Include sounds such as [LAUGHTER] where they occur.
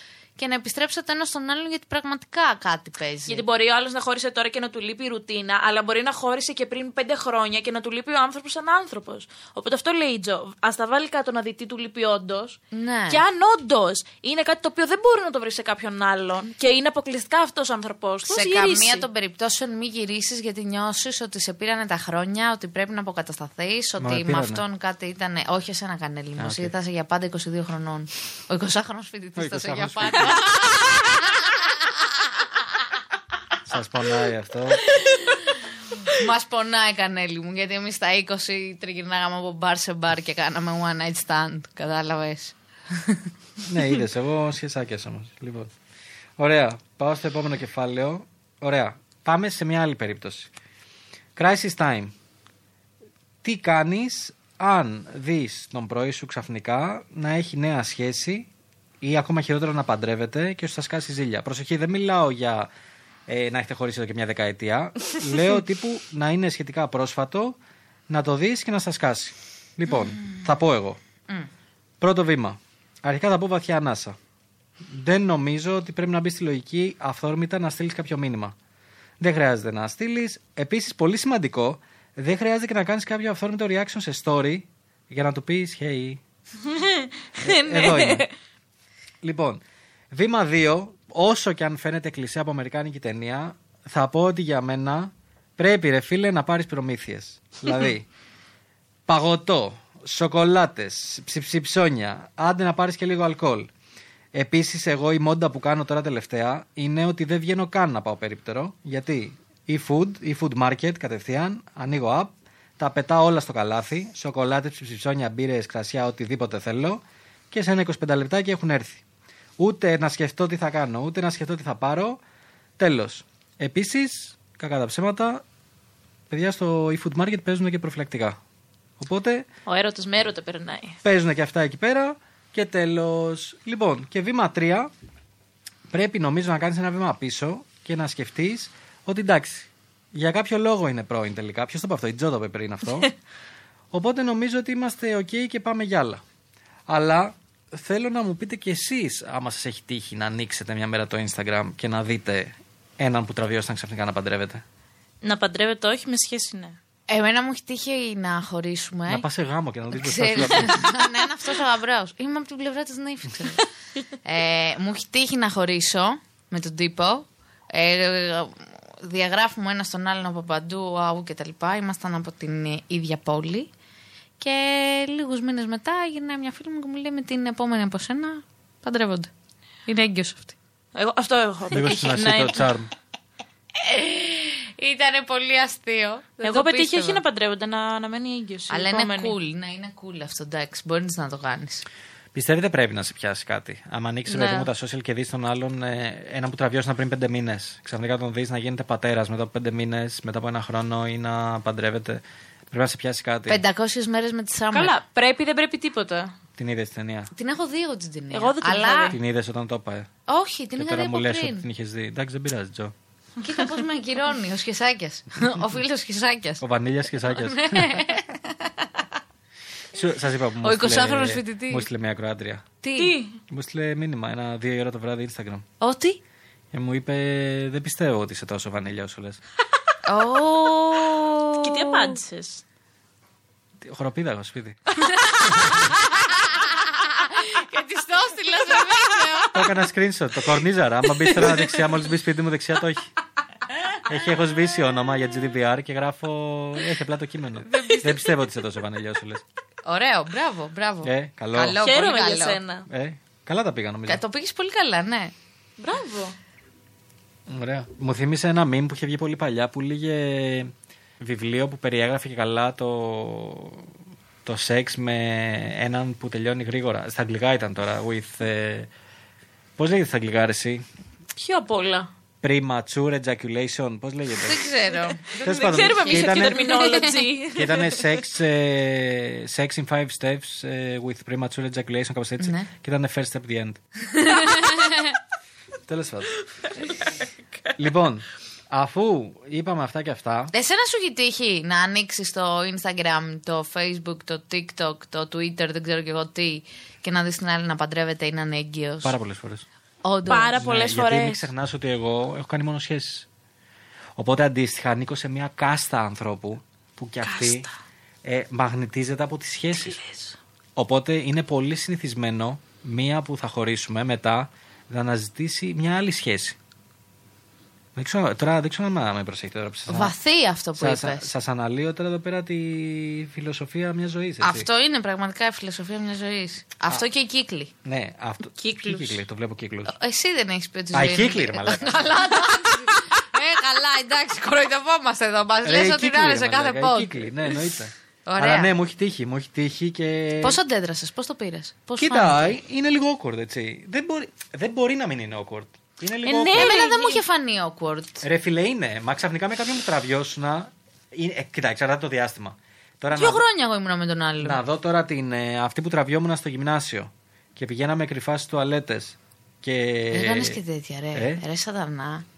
και να επιστρέψετε ένα στον άλλον γιατί πραγματικά κάτι παίζει. Ναι. Γιατί μπορεί ο άλλο να χώρισε τώρα και να του λείπει η ρουτίνα, αλλά μπορεί να χώρισε και πριν πέντε χρόνια και να του λείπει ο άνθρωπο σαν άνθρωπο. Οπότε αυτό λέει η Τζο. Α τα βάλει κάτω να δει τι του λείπει όντω. Ναι. Και αν όντω είναι κάτι το οποίο δεν μπορεί να το βρει σε κάποιον άλλον και είναι αποκλειστικά αυτό ο άνθρωπό του, σε γυρίσει. καμία των περιπτώσεων μη γυρίσει γιατί νιώσει ότι σε πήρανε τα χρόνια, ότι πρέπει να αποκατασταθεί, με ότι με πήρανε. αυτόν κάτι ήταν. Όχι εσένα κανέλη μου. Α, Εσύ οκ. ήταν για πάντα 22 χρονών. Ο 20χρονο Ο φοιτητή ήταν σε 20χρονος για πάντα. φοιτητής. Σα πονάει ναι, αυτό. Μα πονάει κανέλη μου γιατί εμεί στα 20 τριγυρνάγαμε από μπαρ σε μπαρ και κάναμε one night stand. Κατάλαβε. ναι, είδε. Εγώ σχεσάκια όμω. Λοιπόν. Ωραία. Πάω στο επόμενο κεφάλαιο. Ωραία. Πάμε σε μια άλλη περίπτωση. Crisis time. Τι κάνεις αν δεις τον πρωί σου ξαφνικά να έχει νέα σχέση Ή ακόμα χειρότερο να παντρεύετε και όσο σα κάσει ζήλια. Προσοχή, δεν μιλάω για ε, να έχετε χωρίσει εδώ και μια δεκαετία. Λέω τύπου να είναι σχετικά πρόσφατο, να το δει και να σα κάσει. Λοιπόν, θα πω εγώ. Πρώτο βήμα. Αρχικά θα πω βαθιά ανάσα. Δεν νομίζω ότι πρέπει να μπει στη λογική αυθόρμητα να στείλει κάποιο μήνυμα. Δεν χρειάζεται να στείλει. Επίση, πολύ σημαντικό, δεν χρειάζεται και να κάνει κάποιο αυθόρμητο reaction σε story για να του πει Hey. Ε, Εδώ είναι. Λοιπόν, βήμα 2, όσο και αν φαίνεται κλεισέ από Αμερικάνικη ταινία, θα πω ότι για μένα πρέπει ρε φίλε να πάρεις προμήθειες. δηλαδή, παγωτό, σοκολάτες, ψιψιψόνια, άντε να πάρεις και λίγο αλκοόλ. Επίσης εγώ η μόντα που κάνω τώρα τελευταία είναι ότι δεν βγαίνω καν να πάω περίπτερο, γιατί ή food, ή food market κατευθείαν, ανοίγω app, τα πετάω όλα στο καλάθι, σοκολάτες, ψιψιψόνια, μπύρες, κρασιά, οτιδήποτε θέλω και σε ένα 25 λεπτάκι έχουν έρθει. Ούτε να σκεφτώ τι θα κάνω, ούτε να σκεφτώ τι θα πάρω. Τέλο. Επίση, κακά τα ψέματα, παιδιά στο e-food market παίζουν και προφυλακτικά. Οπότε Ο έρωτα με έρωτα περνάει. παίζουν και αυτά εκεί πέρα. Και τέλο. Λοιπόν, και βήμα 3. Πρέπει νομίζω να κάνει ένα βήμα πίσω και να σκεφτεί ότι εντάξει, για κάποιο λόγο είναι πρώην τελικά. Ποιο το είπε αυτό, η Τζότα είπε πριν αυτό. Οπότε νομίζω ότι είμαστε OK και πάμε για άλλα. Αλλά θέλω να μου πείτε κι εσεί, άμα σα έχει τύχει να ανοίξετε μια μέρα το Instagram και να δείτε έναν που τραβιώσταν ξαφνικά να παντρεύεται. Να παντρεύεται, όχι, με σχέση ναι. Εμένα μου έχει τύχει να χωρίσουμε. Να πα σε γάμο και να δείτε το Ξέρεις, αυτού. ναι, είναι αυτό ο γαμπρό. Είμαι από την πλευρά τη Νύφη. ε, μου έχει τύχει να χωρίσω με τον τύπο. Ε, διαγράφουμε ένα στον άλλον από παντού, αού και τα λοιπά. Ήμασταν από την ε, ίδια πόλη. Και λίγου μήνε μετά γυρνάει μια φίλη μου και μου λέει με την επόμενη από σένα παντρεύονται. Είναι έγκυο αυτή. Εγώ, αυτό έχω. Ναι, Λίγο στην αρχή το charm. Ήταν πολύ αστείο. Δεν Εγώ το πετύχει όχι πίστευα. να παντρεύονται, να, να μένει έγκυος. η Αλλά είναι επόμενη. cool, να είναι cool αυτό. Εντάξει, μπορεί να το κάνει. Πιστεύετε πρέπει να σε πιάσει κάτι. Αν ανοίξει Ναι. παιδί μου τα social και δει τον άλλον ε, ένα που τραβιώσαν πριν πέντε μήνε. Ξαφνικά τον δει να γίνεται πατέρα μετά από πέντε μήνε, μετά από ένα χρόνο ή να παντρεύεται. Πρέπει να σε πιάσει κάτι. 500 μέρε με τη Σάμερ. Καλά, πρέπει, δεν πρέπει τίποτα. Την είδε την ταινία. Την έχω δει εγώ την ταινία. Εγώ δεν την Αλλά... είχα Την είδε όταν το είπα. ε. Όχι, την Και είχα τώρα δει μου από λε ότι την πριν. είχε δει. Εντάξει, δεν πειράζει, Τζο. [LAUGHS] Κοίτα πώ με ακυρώνει ο Σχεσάκια. [LAUGHS] ο φίλο Σχεσάκια. Ο Βανίλια και Σάκια. [LAUGHS] Σα είπα που μου Ναι. Ο έστειλε- 20χρονος φοιτητής. Μου έστειλε μια Κροάτρια. Τι. Τι, Μου έστειλε μήνυμα, ένα δύο η ώρα το βράδυ Instagram. [LAUGHS] Ότι. Και μου είπε, Δεν πιστεύω ότι είσαι τόσο βανίλια όσο λε. Ω. και τι απάντησε. Χοροπίδαγο σπίτι. [LAUGHS] Και τη το έστειλα [LAUGHS] στο βίντεο. Το έκανα screenshot, το κορνίζαρα. Άμα μπει τώρα δεξιά, μόλι μπει σπίτι μου δεξιά το έχει. Έχει, έχω σβήσει όνομα για GDPR και γράφω. Έχει απλά το κείμενο. Δεν πιστεύω ότι είσαι τόσο βανελιό, σου λε. Ωραίο, μπράβο, μπράβο. Ε, καλό. Καλό. πολύ Χαίρομαι για καλό. σένα. Ε, καλά τα πήγα νομίζω. Κα- Το πήγε πολύ καλά, ναι. Μπράβο. Ωραία. Μου θύμισε ένα meme που είχε βγει πολύ παλιά που λέγε βιβλίο που περιέγραφε και καλά το, το σεξ με έναν που τελειώνει γρήγορα. Στα αγγλικά ήταν τώρα. With, ε, πώς λέγεται στα αγγλικά ρε εσύ? Πιο απ' όλα. Premature ejaculation. Πώς λέγεται. Δεν ξέρω. Τέλος Δεν πάντων, ξέρουμε εμεί και αυτή ήτανε- την [LAUGHS] terminology. Και ήταν sex, ε, sex in five steps ε, with premature ejaculation, κάπως έτσι. Ναι. Και ήταν first step the end. Τέλος πάντων. λοιπόν, αφού είπαμε αυτά και αυτά, Εσένα σου έχει τύχει να ανοίξει το Instagram, το Facebook, το TikTok, το Twitter, δεν ξέρω και εγώ τι, και να δει την άλλη να παντρεύεται ή να είναι έγκυο. πάρα πολλές φορές. Πάρα πολλέ Ναι, Γιατί φορέ. μην ξεχνά ότι εγώ έχω κάνει μόνο σχέσει. Οπότε αντίστοιχα ανήκω σε μια κάστα ανθρώπου που κι αυτή ε, μαγνητίζεται από τι σχέσει. Οπότε είναι πολύ συνηθισμένο μία που θα χωρίσουμε μετά να αναζητήσει μια άλλη σχέση. Δεν ξέρω, τώρα δεν ξέρω αν με προσέχετε τώρα που σας ανα- Βαθύ αυτό που σας- είπε. σας αναλύω τώρα εδώ πέρα τη φιλοσοφία μια ζωή. Αυτό είναι πραγματικά η φιλοσοφία μια ζωή. Αυτό και οι κύκλοι. Ε, Ναι, αυτό. Κύκλους. Τι κύκλοι, το βλέπω κύκλου. Εσύ δεν έχει πει ότι η Α, ζωή. οι είναι κύκλοι, ρε κύκλη. [LAUGHS] μαλάκα. Καλά, εντάξει. Ε, καλά, εντάξει, κοροϊδευόμαστε εδώ. Μα Ρε, λε Ε, οι ότι κύκλοι, είναι ρε σε μαλάκα, κάθε οι πόντ. κύκλοι, Ναι, εννοείται. Ωραία. Αλλά ναι, μου έχει τύχει. Μου έχει τύχει και. Πώ αντέδρασε, πώ το πήρε. Κοίτα, είναι λίγο awkward, έτσι. Δεν μπορεί, δεν μπορεί να μην είναι awkward. Είναι λίγο Ε, ναι. awkward. Εμένα δεν Λογική. μου είχε φανεί awkward. Ρε φίλε, είναι. Μα ξαφνικά με κάποιον που τραβιώσουν. να- είναι- Ε, κοίτα, εξαρτάται το διάστημα. Τώρα Δύο να, χρόνια εγώ ήμουνα με τον άλλο. να δω τώρα την, ε, αυτή που τραβιόμουν στο γυμνάσιο. και πηγαίναμε κρυφά στι τουαλέτε. Και... Ε, Δεν κάνει και τέτοια, ρε. Ε. Ρε σατανά.